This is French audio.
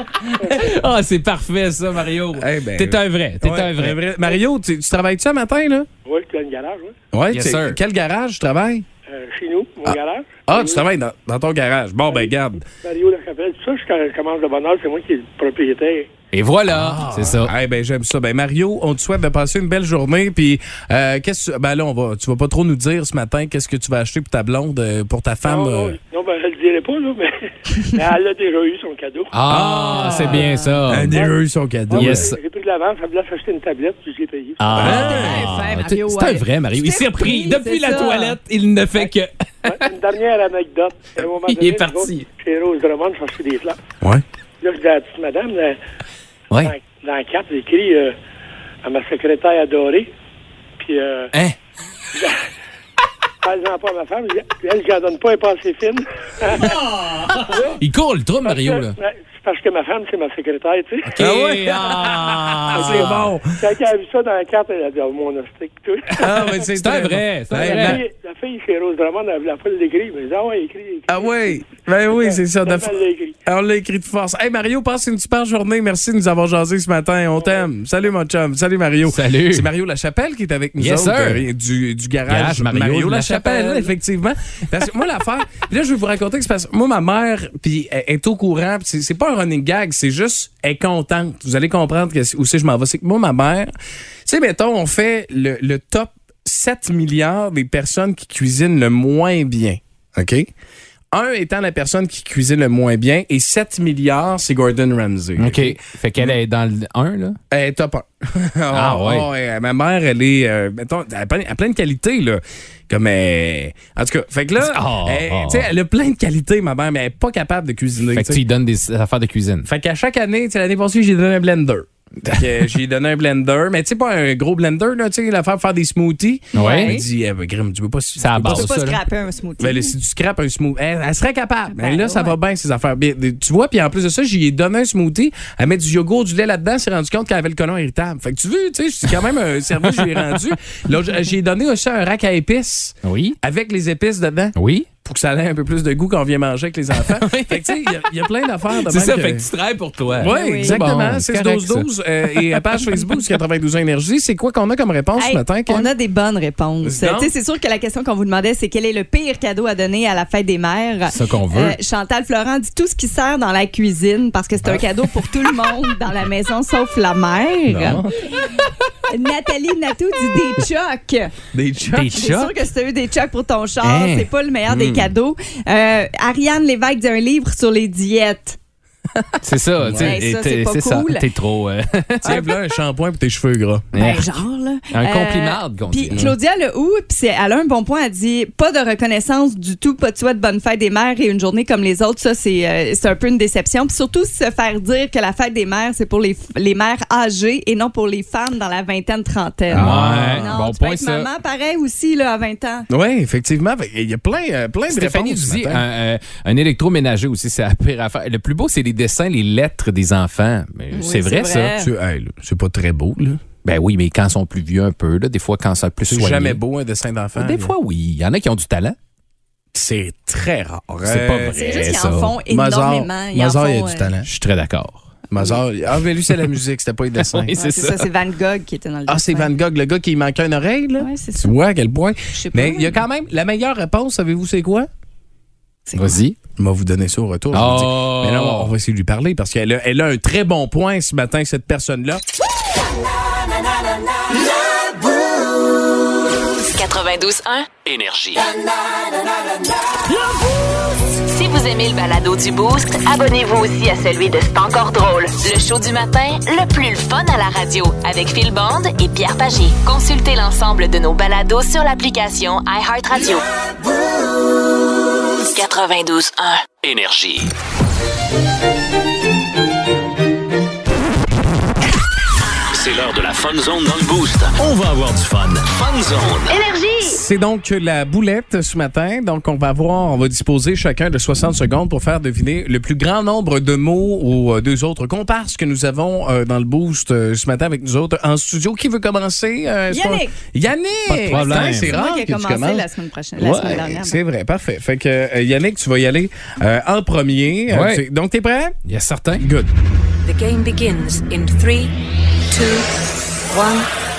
Ah, c'est parfait, ça, Mario. Eh ben, T'es un vrai, t'es Ouais, un vrai. Mario, tu, tu travailles-tu ce matin, là? Oui, tu as une garage, oui. Oui, Yes, sir. Quel garage tu travailles? Euh, chez nous, mon garage. Ah, tu travailles dans, dans ton garage. Bon, ben, garde. Mario Lacapelle, tout ça, je commence de bonheur, c'est moi qui est le propriétaire. Et voilà, c'est ça. Eh ben, j'aime ça. Ben, Mario, on te souhaite de passer une belle journée. Puis, euh, qu'est-ce que. Ben, là, on va, tu vas pas trop nous dire ce matin qu'est-ce que tu vas acheter pour ta blonde, euh, pour ta Ah, femme. Non, euh. non, non, ben, je le dirai pas, là, mais, mais elle a déjà eu son cadeau. Ah, c'est bien ça. Un heureux, son cadeau. Ah, yes. J'ai j'ai pris de l'avance, elle voulait s'acheter une tablette, puis j'ai payé. Ah, T'es un fin, t'es- Mario, c'est un ouais. vrai Mario. Je Il t'ai s'est repris. repris, Depuis c'est la ça. toilette, il ne fait que. Ouais, Une dernière anecdote. À un moment Il donné, est nous parti. autres, Chez Rose Drummond, je cherchais des fleurs. Ouais. Là, je dis à la petite madame, là, Ouais. dans, dans la carte, j'ai écrit euh, à ma secrétaire adorée, puis... Euh, Hein? Parle-en pas à ma femme, je dis, elle, je la donne pas, elle est pas assez fine. Il court le trou, Mario, là. Ouais, Euh, C'est parce que ma femme, c'est ma secrétaire, tu sais. Ah ouais. Ah, C'est bon. Quand elle a vu ça dans la carte, elle a dit Oh mon hostique, tout. Ah, ben, C'est un très vrai. C'est bon. un Ben, vrai. ma- La fille, c'est Rose Drummond, elle voulait pas l'écrire, mais elle dit Ah ouais, écris, écris. Ah, oui. Ben oui, c'est ça. de- Elle l'a écrit. Alors, on l'a écrit de force. Hey Mario, passe une super journée. Merci de nous avoir jasé ce matin. On t'aime. Salut mon chum. Salut Mario. Salut. C'est Mario Lachapelle qui est avec nous Yes, autres, sir. euh, du, du garage Garage Mario Lachapelle. effectivement. Parce que moi l'affaire, puis là je vais vous raconter que c'est parce que moi ma mère puis elle est au courant, puis c'est c'est pas un running gag, c'est juste elle est contente. Vous allez comprendre que, où c'est que je m'en vais, c'est que moi ma mère, sais, mettons, on fait le, le top 7 milliards des personnes qui cuisinent le moins bien. OK? Un étant la personne qui cuisine le moins bien et 7 milliards, c'est Gordon Ramsay. OK. Fait qu'elle est dans le 1, là. Elle est top 1. Ah, ouais. eh, Ma mère, elle est, euh, mettons, elle a plein, elle a plein de qualités, là. Comme, euh, en tout cas, fait que là, Ah, elle, ah. tu sais, elle a plein de qualités, ma mère, mais elle n'est pas capable de cuisiner. Fait tu que sais. tu lui donnes des affaires de cuisine. Fait qu'à chaque année, tu sais, l'année passée, j'ai donné un blender. Fait que j'ai donné un blender, mais tu sais, pas un gros blender, là, tu sais, l'affaire pour faire des smoothies. Ouais. Elle dit, eh ben, Grim, tu veux pas. C'est à la tu veux pas- base, Faut pas ça, là. scraper un smoothie. Ben, là, si tu scrapes un smoothie, elle, elle serait capable. Ben, Mais là, ça ouais. va bien, ces affaires. Bien, des- tu vois, puis en plus de ça, j'y ai donné un smoothie. Elle met du yogourt, du lait là-dedans, elle s'est rendu compte qu'elle avait le colon irritable. Fait que tu veux, tu sais, c'est quand même un service que je lui ai rendu. Là, j- j'ai donné aussi un rack à épices Oui. avec les épices dedans Oui. pour que ça ait un peu plus de goût quand on vient manger avec les enfants. fait que tu sais, il y a- il y, a plein d'affaires de même que- travailles pour toi. oui, oui. exactement. Bon, c'est c'est 12 correct, 12 euh, et à page Facebook du 92 Énergie. C'est quoi qu'on a comme réponse Hey, ce matin? Kim? on a des bonnes réponses. Dis donc. Tu sais, C'est sûr que la question qu'on vous demandait, c'est quel est le pire cadeau à donner à la fête des mères? Euh, C'est ça qu'on veut. Chantal Florent dit tout ce qui sert dans la cuisine parce que c'est un Ben. cadeau pour tout le monde dans la maison sauf la mère. Nathalie Natou dit des chocs. Des chats. Des C'est sûr chocs. que si t'as eu des chocs pour ton char, Hein? c'est pas le meilleur des cadeaux. Euh, Ariane Lévesque d'un livre sur les diètes. C'est ça. tu sais, Ouais, ça, et c'est t'es- pas C'est ça. cool. T'es trop. euh, Tiens, voilà un shampoing pour tes cheveux gras. Ben, genre, là. Eh. Un Euh, complimarde, qu'on Puis dit. Claudia Lehoux, puis c'est- elle a un bon point, elle dit pas de reconnaissance du tout, pas de souhait de bonne fête des mères et une journée comme les autres, ça c'est euh, c'est un peu une déception. Puis surtout se faire dire que la fête des mères c'est pour les, f- les mères âgées et non pour les femmes dans la vingtaine trentaine. Ah, ouais. non, Bon tu peux point, être ça. maman pareil aussi là à 20 ans. Oui, effectivement. Fait- Il y a plein, euh, plein de Stéphanie réponses. nous ce dit un, matin. euh, un électroménager aussi, c'est la pire affaire. Le plus beau, c'est les dessins, les lettres des enfants. Mais c'est c'est vrai, vrai. ça. Tu- hey, là, c'est pas très beau, là. Ben oui, mais quand ils sont plus vieux un peu, là, des fois, quand ça a plus C'est soigné. jamais beau, un dessin d'enfant. Des là. fois, oui. Il y en a qui ont du talent. C'est très rare. Euh, C'est pas vrai. C'est juste qu'ils Eh, ça. en font Mozart, énormément. Ils en Mozart, il y a font, du euh, talent. Je suis très d'accord. Mozart, ah, mais lui, c'est la musique, c'était pas les dessins. Oui, ouais, c'est ça, c'est Van Gogh qui était dans le Ah, c'est dessin. Van Gogh, le gars qui manquait une oreille, là. Ouais, c'est tu ça. vois à quel point. Je sais pas. Mais il y a quand même la meilleure réponse, savez-vous, c'est quoi? Vas-y. Je vais vous donner ça au retour. je vous le dis. Oh. Mais là, on va essayer de lui parler parce qu'elle a, elle a un très bon point ce matin, cette personne-là. 92.1. Énergie. Si vous aimez le balado du Boost, abonnez-vous aussi à celui de C'est encore drôle. Le show du matin, le plus le fun à la radio, avec Phil Bond et Pierre Pagé. Consultez l'ensemble de nos balados sur l'application iHeartRadio. 92.1. Énergie. C'est l'heure de la Fun Zone dans le Boost. On va avoir du fun. Fun Zone. C'est donc la boulette ce matin. Donc, on va voir, on va disposer chacun de 60 secondes pour faire deviner le plus grand nombre de mots aux euh, deux autres comparses que nous avons euh, dans le boost euh, ce matin avec nous autres en studio. Qui veut commencer? euh, est-ce qu'on- Yannick. Yannick! Pas de problème. Putain, C'est C'est moi qui rare que ai tu commencé commences. la semaine prochaine, la semaine Ouais, dernière. c'est vrai, parfait. Fait que euh, Yannick, tu vas y aller euh, en premier. Euh, Ouais. tu- donc, t'es prêt? Il y a certains. Good. The game begins in three, two, one.